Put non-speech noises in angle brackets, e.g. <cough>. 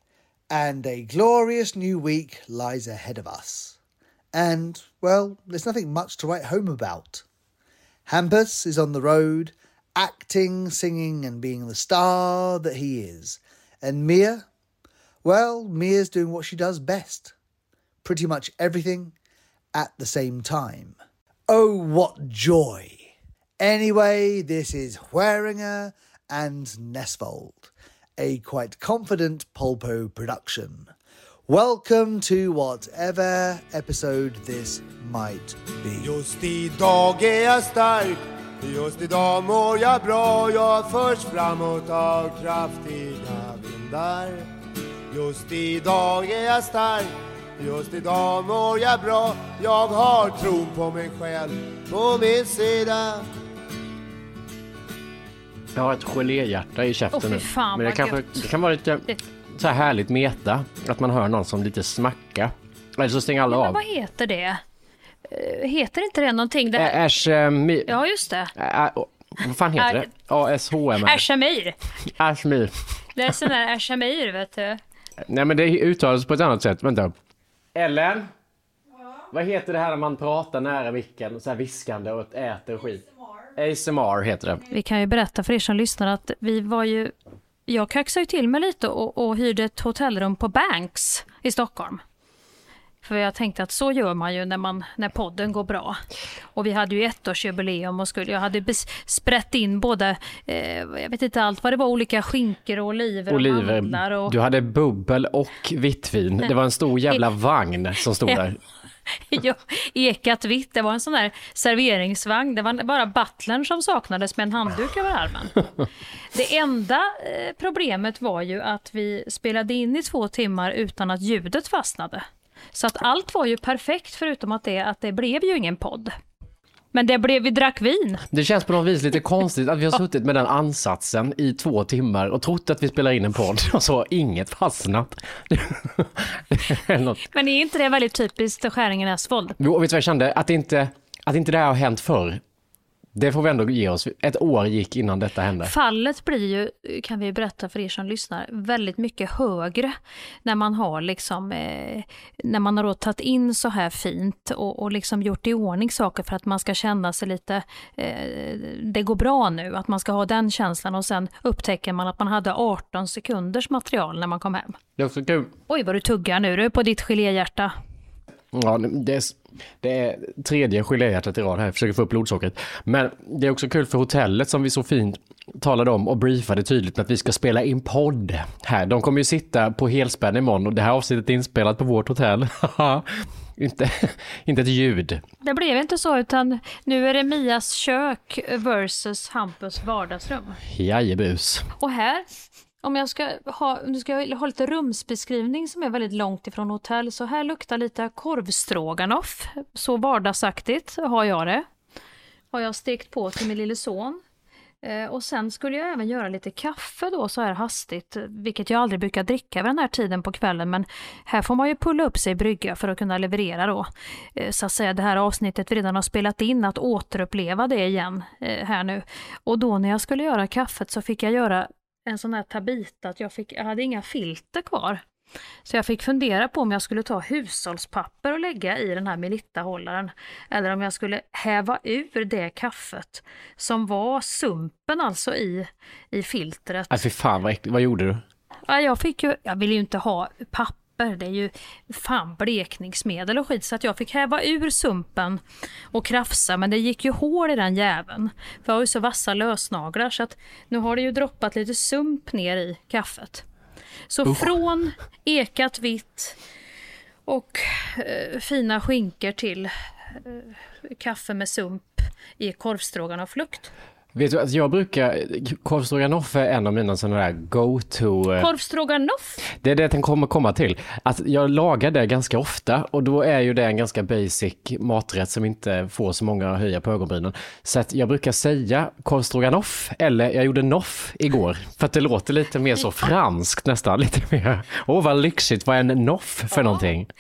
and a glorious new week lies ahead of us. And, well, there's nothing much to write home about. Hampus is on the road, acting, singing, and being the star that he is. And Mia? Well, Mia's doing what she does best pretty much everything at the same time. Oh, what joy! Anyway, this is Hueringer and Nesvold, a quite confident Polpo production. Welcome to whatever episode this might be. Just idag är jag stark. Just idag mår jag bra. Jag förs framåt av kraftiga vindar. Just idag är jag stark. Just idag mår jag bra. Jag har tron på mig själv på min sida Jag har ett geléhjärta i käften fy nu. fan, Men det, kanske, det kan vara lite så här härligt meta. Att man hör någon som lite smacka. Eller så stänger alla Men av. vad heter det? Eh, Heter inte det någonting? Det... Äh, mi- Ja, just det. ä- vad fan heter det? ASHM? Ashamir. Ashmir. Det är sån där Ashamir, vet du. Nej men det uttalas på ett annat sätt. Vänta. Ellen? Vad heter det här när man pratar nära micken? Så här viskande och äter skit? ASMR heter det. Vi kan ju berätta för er som lyssnar att vi var ju... Jag kaxade ju till mig lite och, och hyrde ett hotellrum på Banks i Stockholm. För jag tänkte att så gör man ju när, man, när podden går bra. Och vi hade ju ettårsjubileum och skulle, jag hade sprätt in både, eh, jag vet inte allt vad det var, olika skinkor och oliver, och mandlar. Oliver, Och, du hade bubbel och vitt vin. Det var en stor jävla vagn som stod där. <laughs> Ja, ekat vitt. Det var en sån där serveringsvagn. Det var bara butlern som saknades med en handduk över armen. <laughs> Det enda eh, problemet var ju att vi spelade in i två timmar utan att ljudet fastnade. Så att allt var ju perfekt förutom att det, att det blev ju ingen podd. Men det blev, vi drack vin. Det känns på något vis lite konstigt att vi har suttit med den ansatsen i två timmar och trott att vi spelar in en podd och så har inget fastnat. <laughs> Är. Men är inte det väldigt typiskt Skäringen Esvold? Jo, vet du vad jag kände? Att inte, att inte det här har hänt förr. Det får vi ändå ge oss. Ett år gick innan detta hände. Fallet blir ju, kan vi berätta för er som lyssnar, väldigt mycket högre när man har liksom, eh, när man har tagit in så här fint och, och liksom gjort i ordning saker för att man ska känna sig lite, eh, det går bra nu, att man ska ha den känslan och sen upptäcker man att man hade 18 sekunders material när man kom hem. Det är också kul. Oj vad du tuggar nu du på ditt geléhjärta. Ja, det är, det är tredje geléhjärtat i rad här, jag försöker få upp blodsockret. Men det är också kul för hotellet som vi så fint talade om och briefade tydligt med att vi ska spela in podd här. De kommer ju sitta på helspänn imorgon och det här avsnittet är inspelat på vårt hotell. <laughs> inte, <laughs> inte ett ljud. Det blev inte så utan nu är det Mias kök versus Hampus vardagsrum. Jajebus. Och här, om jag ska ha, nu ska jag ha lite rumsbeskrivning som är väldigt långt ifrån hotell, så här luktar lite korvstroganoff. Så vardagsaktigt har jag det. Har jag stekt på till min lille son. Eh, och sen skulle jag även göra lite kaffe då så här hastigt, vilket jag aldrig brukar dricka vid den här tiden på kvällen, men här får man ju pulla upp sig i brygga för att kunna leverera då. Eh, så att säga det här avsnittet vi redan har spelat in, att återuppleva det igen eh, här nu. Och då när jag skulle göra kaffet så fick jag göra en sån här tabita att jag, fick, jag hade inga filter kvar. Så jag fick fundera på om jag skulle ta hushållspapper och lägga i den här Melitta-hållaren. Eller om jag skulle häva ur det kaffet som var sumpen alltså i, i filtret. Äh, fy fan vad äckligt. Vad gjorde du? Ja, jag fick ju, jag ville ju inte ha papper, det är ju fan blekningsmedel och skit, så att jag fick häva ur sumpen och krafsa, men det gick ju hål i den jäveln. För jag har ju så vassa lösnaglar så att nu har det ju droppat lite sump ner i kaffet. Så från ekat vitt och eh, fina skinkor till eh, kaffe med sump i korvstroganoff lukt. Vet du att jag brukar, korvstroganoff är en av mina sådana där go-to eh, Korvstroganoff? Det är det jag kommer komma till. Att jag lagar det ganska ofta och då är ju det en ganska basic maträtt som inte får så många att höja på ögonbrynen. Så att jag brukar säga korvstroganoff eller jag gjorde noff igår. För att det låter lite mer så franskt nästan. Lite mer, åh vad lyxigt, vad är en noff för någonting?